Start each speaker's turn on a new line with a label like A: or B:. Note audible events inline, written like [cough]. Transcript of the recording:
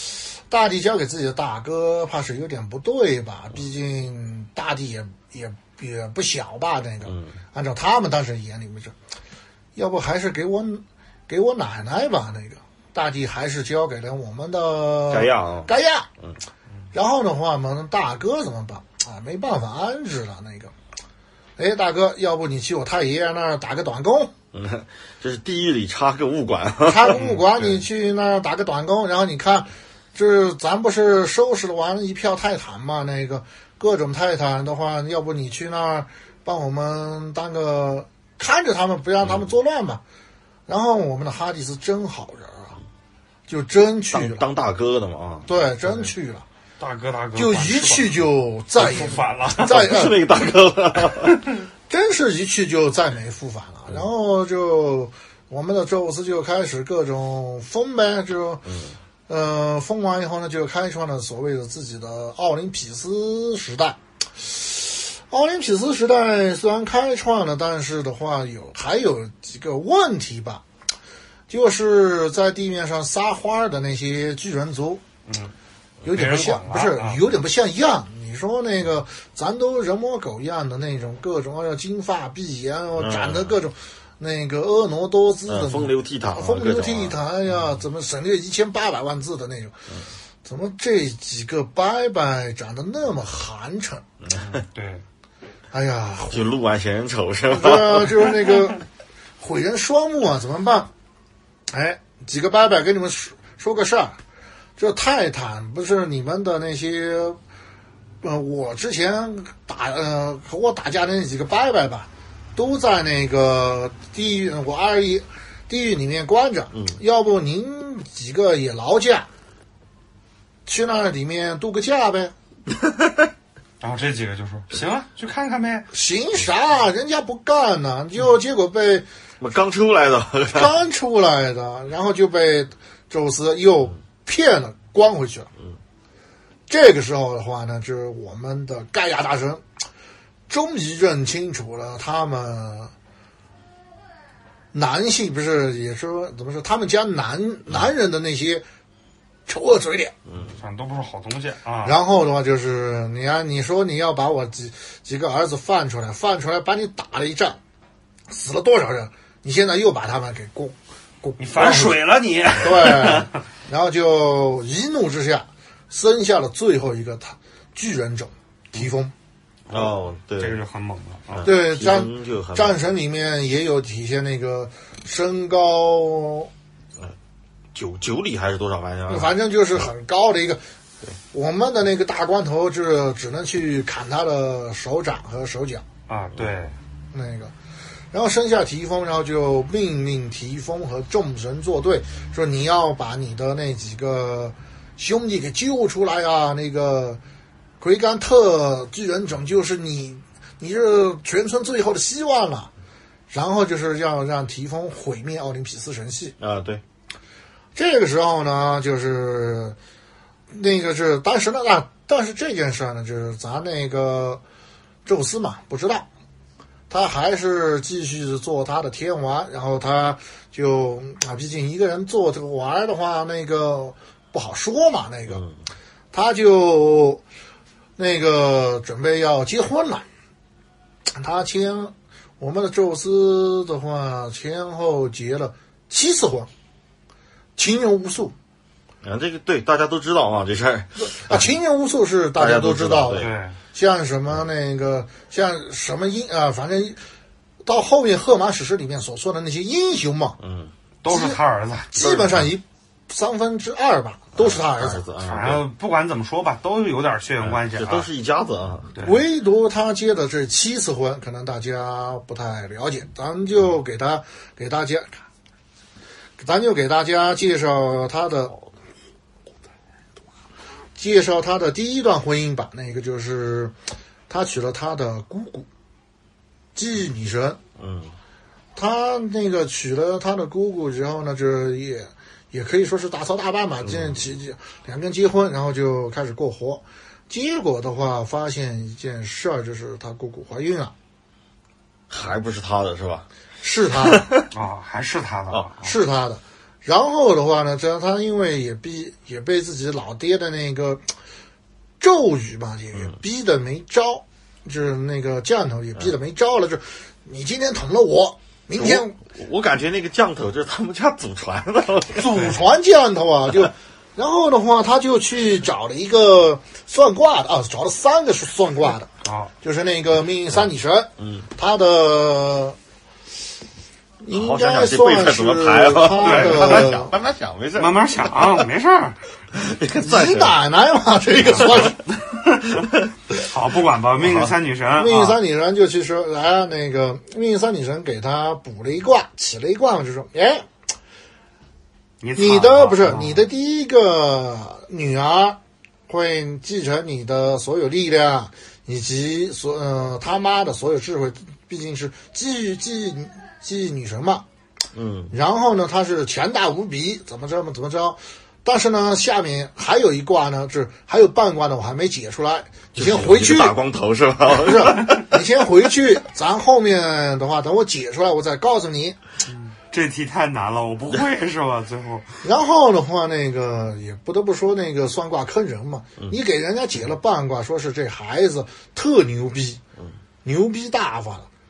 A: 大地交给自己的大哥，怕是有点不对吧？毕竟大地也也也不小吧？那个，按照他们当时眼里面是，要不还是给我给我奶奶吧？那个大地还是交给了我们的
B: 盖亚啊，
A: 该呀，嗯，然后的话，我们大哥怎么办啊？没办法安置了那个。哎，大哥，要不你去我太爷爷那儿打个短工？
B: 嗯， [laughs] 这是地狱里插个物管，
A: 他不管你去那儿打个短工，然后你看，这咱不是收拾完一票泰坦嘛？那个各种泰坦的话，要不你去那儿帮我们当个看着他们，不让他们作乱嘛。然后我们的哈迪斯真好人啊，就真去
B: 当嗯
A: 了，
B: 当大哥的嘛啊，
A: 对，真去了，
C: 大哥大哥，
A: 就
C: 管吃
A: 一
C: 吧
A: 去就再
C: 不
A: 也
C: 反
A: [laughs]
C: 了。
A: 再呃
B: 不是那个大哥 [laughs] 了，
A: 真是一去就再没复返了。然后就我们的宙斯就开始各种疯呗，就。
B: 嗯
A: 呃，疯完以后呢，就开创了所谓的自己的奥林匹斯时代。奥林匹斯时代虽然开创了，但是的话有还有几个问题吧，就是在地面上撒欢儿的那些巨人族，嗯，有点不像，不
C: 没人
A: 是
C: 管了啊
A: 有点不像样。你说那个，咱都人模狗样的那种，各种要金发碧眼，哦，
C: 嗯
A: 长得各种。那个婀娜多姿的
B: 嗯风流倜傥啊
A: 风流
B: 各种啊嗯
A: 倜傥哎呀，怎么省略一千八百万字的那种？怎么这几个伯伯长得那么寒碜？
C: 对，
A: 哎呀，
B: 就录完嫌人丑是
A: 对
B: 吧？
A: 啊， [laughs] 就是那个毁人双目啊，怎么办？哎，几个伯伯跟你们说说个事儿，这泰坦不是你们的那些，呃，我之前打呃和我打架的那几个伯伯吧，都在那个地狱，我二姨地狱里面关着，要不您几个也劳驾，去那里面度个假呗。
C: 然后这几个就说行啊，去看看呗。
A: 行啥？人家不干呢，就结果被
B: 我刚出来的， [laughs]
A: 刚出来的，然后就被宙斯又骗了，关回去了。这个时候的话呢，就是我们的盖亚大神终于认清楚了他们男性不是也说怎么说，他们家男男人的那些丑恶嘴脸。
C: 反正都不是好东西啊。
A: 然后的话就是，你看、你说你要把我几几个儿子放出来，放出来把你打了一仗，死了多少人？你现在又把他们给供供，
C: 你反水了你，
A: 对，然后就一怒之下生下了最后一个他巨人种提丰。
B: 哦，
C: 这个
B: 对
C: 就很猛了啊。
A: 对，
B: 提
A: 战
B: 丰就很
A: 战神里面也有体现那个身高，
B: 九九里还是多少玩意儿？
A: 反正就是很高的一个。我们的那个大光头就是只能去砍他的手掌和手脚，
C: 啊，对，
A: 那个，然后生下提丰，然后就命令提丰和众神作对，说你要把你的那几个兄弟给救出来啊！那个奎甘特巨人种就是你，你是全村最后的希望了。然后就是要让提丰毁灭奥林匹斯神系。
B: 啊，对，
A: 这个时候呢，就是那个是当时呢，啊，但是这件事儿呢，就是咱那个宙斯嘛，不知道，他还是继续做他的天王，然后他就啊，毕竟一个人做这个玩儿的话，那个不好说嘛，那个，他就那个准备要结婚了，他签我们的宙斯的话，前后结了七次婚。情人无数
B: 然后这个对大家都知道啊，这事儿
A: 啊，情人无数是大家都知道
B: 大家都知道
C: 对，
A: 的，像什么那个，像什么英啊，反正到后面《荷马史诗》里面所说的那些英雄嘛，
B: 嗯
C: 都是他儿子。
A: 基本上一三分之二吧都是他儿
B: 儿
A: 子，
B: 子
C: 反
B: 啊，
C: 正不管怎么说吧，都有点血缘关系
B: 这
C: 啊。
B: 都是一家子啊。
C: 对
A: 唯独他结的这七次婚，可能大家不太了解，咱就给他给大家，咱就给大家介绍他的。介绍他的第一段婚姻吧，那个就是他娶了他的姑姑，妓女神。
B: 嗯，
A: 他那个娶了他的姑姑之后呢，就是也也可以说是大操大办吧，这结结两个人结婚，然后就开始过活。结果的话，发现一件事儿，就是他姑姑怀孕了，
B: 还不是他的是吧？
A: 是他
C: [laughs]
A: 的，
C: 啊，还是他的
B: 哦
C: 啊
A: 是他的。然后的话呢，这他因为也逼也被自己老爹的那个咒语吧，也逼得没招，就是那个降头也逼得没招了，就是你今天捅了我，明天
B: 我我感觉那个降头就是他们家祖传的，
A: 祖传降头
B: [laughs]
A: 啊，就，然后的话，他就去找了一个算卦的啊，找了三个是算卦的，
B: 嗯
C: 啊，
A: 就是那个命运三女神，嗯，他的
B: [laughs]
A: 应
B: 好想
A: 该
B: 想这辈
A: 算
B: 分
A: 是
B: 怎么排啊？
A: 他
B: [laughs] 对，慢慢
A: 的
B: 想，
A: [laughs]
B: 慢慢想，没 [laughs] 事。
C: 慢慢想，啊，没事儿。
B: 算
A: 你
B: 是
A: 奶奶嘛，这个
B: [laughs]
A: 算是
C: 好，不管吧，命运三女神，
A: [laughs] 命运
C: 啊
A: 三女神就去说，来那哎个命运三女神给他卜了一卦，起了一卦嘛，就说，哎，
C: 你
A: 你
C: 惨了
A: 的不是
C: 啊
A: 你的第一个女儿会继承你的所有力量，以及所呃他妈的所有智慧，毕竟是记忆记忆记忆女神嘛。
B: 嗯，
A: 然后呢，她是强大无比，怎么着么怎么着。但是呢，下面还有一卦呢，是还有半卦呢，我还没解出来，你先回去
B: 你。大光头是吧？
A: 不是，你先回去，咱后面的话等我解出来，我再告诉你。
C: 这题太难了，我不会是吧？最后
A: 然后的话，那个也不得不说，那个算卦坑人嘛。你给人家解了半卦，说是这孩子特牛逼，牛逼大发了。